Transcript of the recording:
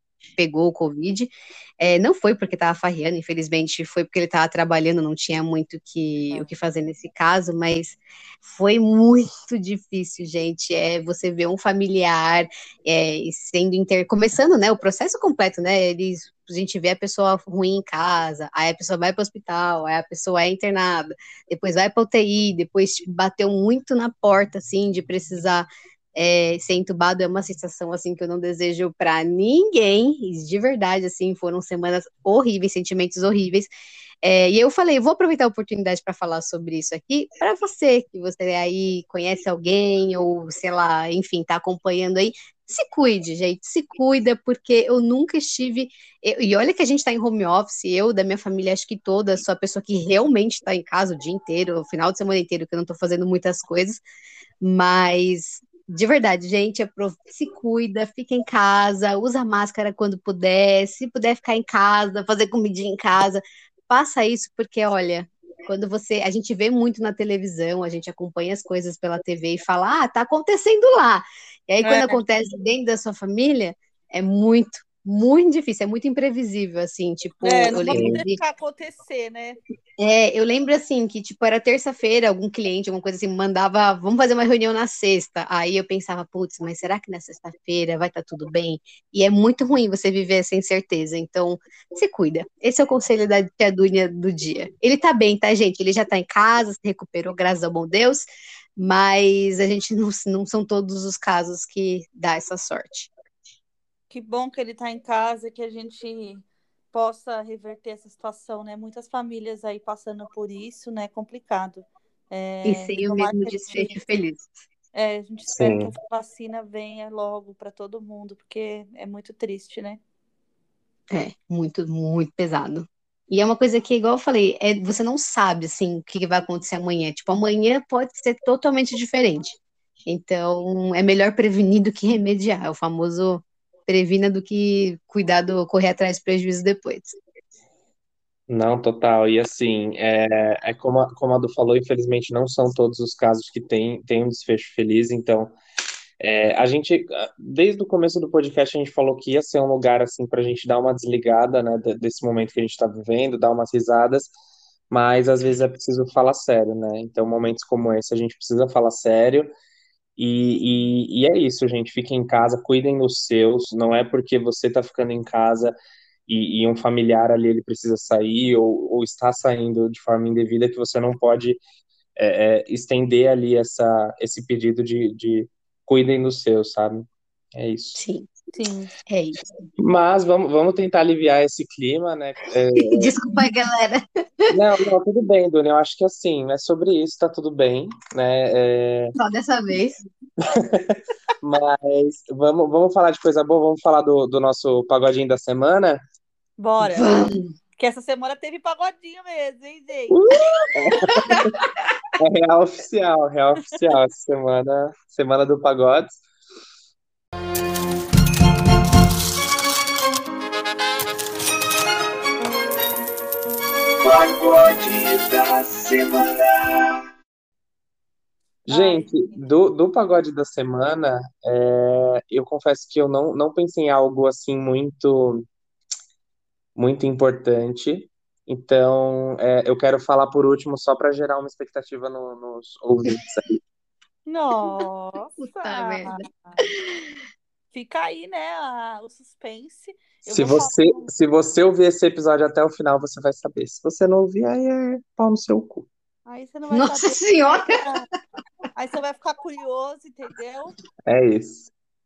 pegou o Covid. É, não foi porque estava farreando, infelizmente, foi porque ele estava trabalhando, não tinha muito que, o que fazer nesse caso, mas foi muito difícil, gente. É, você vê um familiar é, sendo inter... começando né, o processo completo, né? Eles, a gente vê a pessoa ruim em casa, aí a pessoa vai para o hospital, aí a pessoa é internada, depois vai para UTI, depois bateu muito na porta, assim, de precisar é, ser entubado é uma sensação assim que eu não desejo para ninguém, de verdade, assim, foram semanas horríveis, sentimentos horríveis. É, e eu falei, vou aproveitar a oportunidade para falar sobre isso aqui para você, que você aí conhece alguém ou sei lá, enfim, está acompanhando aí. Se cuide, gente, se cuida, porque eu nunca estive. Eu, e olha que a gente está em home office, eu, da minha família, acho que toda, sou a pessoa que realmente está em casa o dia inteiro, o final de semana inteiro, que eu não estou fazendo muitas coisas, mas de verdade, gente, se cuida, fica em casa, usa máscara quando puder, se puder ficar em casa, fazer comidinha em casa, faça isso, porque olha, quando você, a gente vê muito na televisão, a gente acompanha as coisas pela TV e fala, ah, tá acontecendo lá. E aí, quando é. acontece dentro da sua família, é muito, muito difícil, é muito imprevisível, assim, tipo, é, não eu lembro de... acontecer, né? É, eu lembro assim que tipo era terça-feira, algum cliente, alguma coisa assim, mandava, vamos fazer uma reunião na sexta. Aí eu pensava, putz, mas será que na sexta-feira vai estar tá tudo bem? E é muito ruim você viver sem certeza. Então, se cuida. Esse é o conselho da tia Dunia do dia. Ele tá bem, tá, gente? Ele já tá em casa, se recuperou, graças ao bom Deus, mas a gente não, não são todos os casos que dá essa sorte. Que bom que ele está em casa, que a gente possa reverter essa situação, né? Muitas famílias aí passando por isso, né? Complicado. É, e sem o mesmo desfecho gente, feliz. É, a gente espera Sim. que essa vacina venha logo para todo mundo, porque é muito triste, né? É, muito, muito pesado. E é uma coisa que, igual eu falei, é, você não sabe, assim, o que vai acontecer amanhã. Tipo, amanhã pode ser totalmente diferente. Então, é melhor prevenir do que remediar. É o famoso previna do que cuidado, correr atrás do prejuízo depois. Não, total. E assim, é, é como, a, como a Du falou, infelizmente não são todos os casos que tem, tem um desfecho feliz, então é, a gente, desde o começo do podcast, a gente falou que ia ser um lugar assim para a gente dar uma desligada, né, desse momento que a gente está vivendo, dar umas risadas, mas às vezes é preciso falar sério, né? Então, momentos como esse, a gente precisa falar sério. E, e, e é isso, gente. Fiquem em casa, cuidem dos seus. Não é porque você tá ficando em casa e, e um familiar ali ele precisa sair ou, ou está saindo de forma indevida que você não pode é, é, estender ali essa, esse pedido de, de cuidem dos seus, sabe? É isso. Sim, Sim. é isso. Mas vamos, vamos tentar aliviar esse clima, né? É, Desculpa aí, galera. não, não, tudo bem, Dona. Eu acho que assim, é sobre isso, tá tudo bem, né? É, Só dessa vez. mas vamos, vamos falar de coisa boa, vamos falar do, do nosso pagodinho da semana. Bora. Vamos. Que essa semana teve pagodinho mesmo, hein, gente? É real oficial, real oficial semana, semana do pagode. Pagode da semana. Gente, do, do pagode da semana, é, eu confesso que eu não, não pensei em algo assim muito, muito importante. Então, é, eu quero falar por último só para gerar uma expectativa no- nos ouvintes aí. Nossa! Puta merda. Fica aí, né, a- o suspense. Eu Se você, falar- se você ouvir esse episódio até o final, você vai saber. Se você não ouvir, aí é pau no seu cu. Aí você não vai Nossa saber. Senhora! Aí você vai ficar curioso, entendeu? É isso.